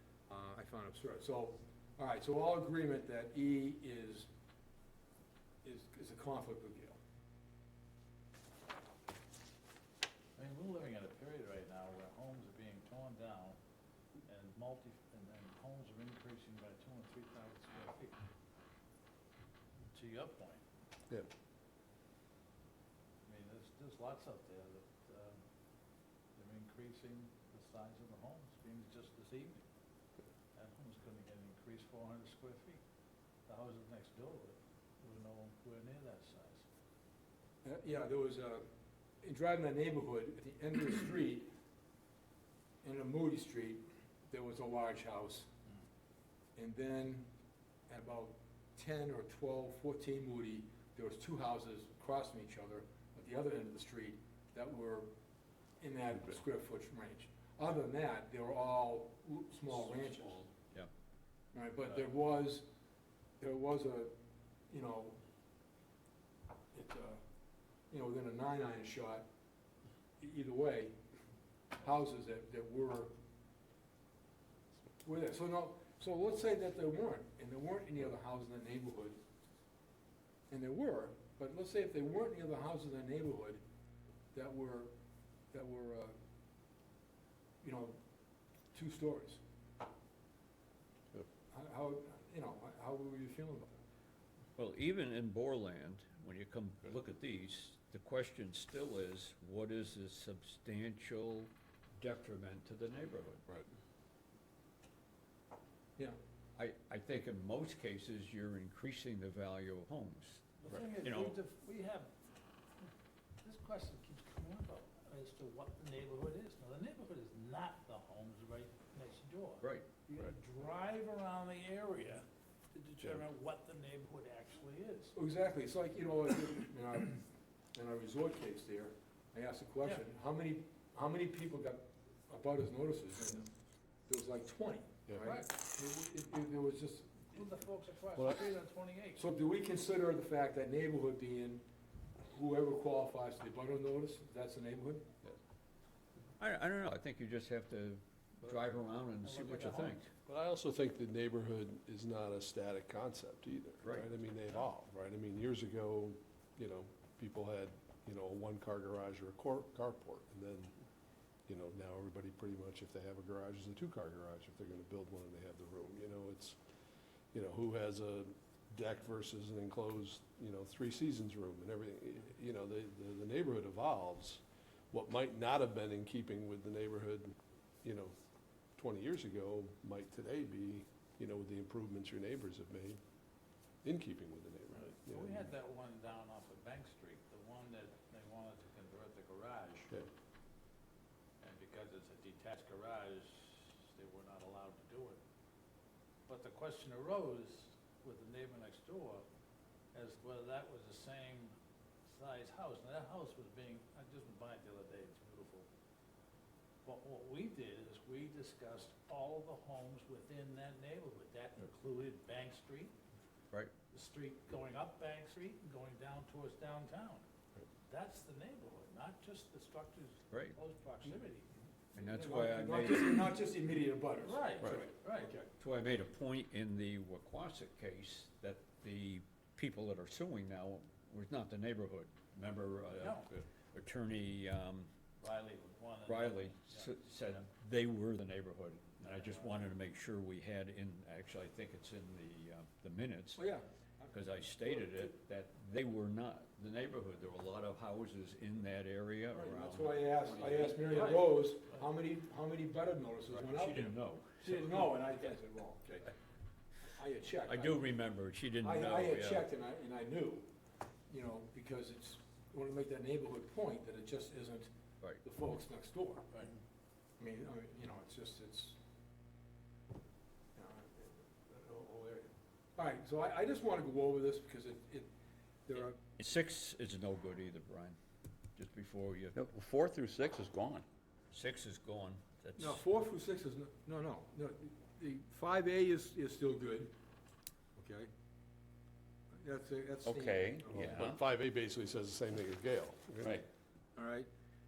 uh, I found absurd. So, all right, so all agreement that E is, is, is a conflict with Yale. I mean, we're living in a period right now where homes are being torn down and multi, and then homes are increasing by two and three thousand square feet. To your point, Yeah, I mean, there's, there's lots out there that, um, they're increasing the size of the homes, being just this evening. That home's gonna get increased four hundred square feet. The houses next door were, were nowhere near that size. Uh, Yeah, there was a, in driving that neighborhood, at the end of the street, in a Moody Street, there was a large house. And then at about ten or 12, 14 Moody, there was two houses across from each other at the other end of the street that were in that square foot range. Other than that, they were all l- small ranches. Yep. Right, but there was, there was a, you know, it, uh, you know, within a nine iron shot, e- either way, houses that, that were, were there. So no, so let's say that there weren't, and there weren't any other houses in the neighborhood, and there were, but let's say if there weren't any other houses in the neighborhood that were, that were, uh, you know, two stories. Yep. How- How, you know, how were you feeling about that? Well, even in Borland, when you come, look at these, the question still is, what is the substantial detriment to the neighborhood? right. Yeah, I, I think in most cases, you're increasing the value of homes. The thing is, we You know- def- we have, this question keeps coming up about as to what the neighborhood is. Now, the neighborhood is not the homes right next door. Right. You gotta drive around the area to determine what the neighborhood actually is. exactly, it's like, you know, in our, in our resort case there, I asked a question, how many, how many people got abutters notices? And There was like twenty, Yeah. right? It- It, it, there was just, Who the folks across Well, the street on twenty-eight? so do we consider the fact that neighborhood being whoever qualifies for the abutter notice, that's the neighborhood? I, I don't know, I think you just have to drive around and see look what at you the think. But I also think the neighborhood is not a static concept either, right? Right. I mean, they evolve, right? I mean, years ago, you know, people had, you know, a one-car garage or a cor- carport. And then, you know, now everybody pretty much, if they have a garage, is a two-car garage, if they're gonna build one and they have the room, you know, it's, you know, who has a deck versus an enclosed, you know, three seasons room and everything, Y- you know, the, the- the neighborhood evolves. What might not have been in keeping with the neighborhood, you know, twenty years ago might today be, you know, with the improvements your neighbors have made in keeping with the neighborhood. you We know. had that one down off of Bank Street, the one that they wanted to convert the garage. Okay, And because it's a detached garage, they were not allowed to do it. But the question arose with the neighbor next door as to whether that was the same size house. Now, that house was being, I just went by it the other day, it's beautiful. But what we did is we discussed all of the homes within that neighborhood. That included Bank Street, Right. the street going up Bank Street and going down towards downtown. Right. That's the neighborhood, not just the structures in Right. close proximity. And that's why I Not made, just- that's Not just immediate abutters. Right, right. Okay. why I made a point in the Waquasit case, that the people that are suing now was not the neighborhood. Remember, uh, No. attorney, um, Riley would want to. Riley s- said they were the neighborhood, and I just wanted to make sure we had in, actually, I think it's in the, uh, the minutes, Well, yeah, because I stated it, that they were not the neighborhood, there were a lot of houses in that area Right, around. that's why I asked, I asked Mary Ann Right. Rose, how many, how many butter notices went out? She didn't know. She didn't know, and I I said, well, okay. I had checked. I do remember, she didn't know, I, I had yeah. checked and I, and I knew, you know, because it's, I wanna make that neighborhood point that it just isn't Right. the folks next door. Right. I mean, I mean, you know, it's just, it's, you know, it- it- the whole- whole area. All right, so I, I just wanna go over this because it, it, there are, Six is no good either, Brian, just before you, No, Four through six is gone. six is gone, that's, no, four through six is, no- no, no, no, the five A is, is still good, okay? That's, a- that's. the- Okay, yeah. But five A basically says the same thing as Gail. Right. All right,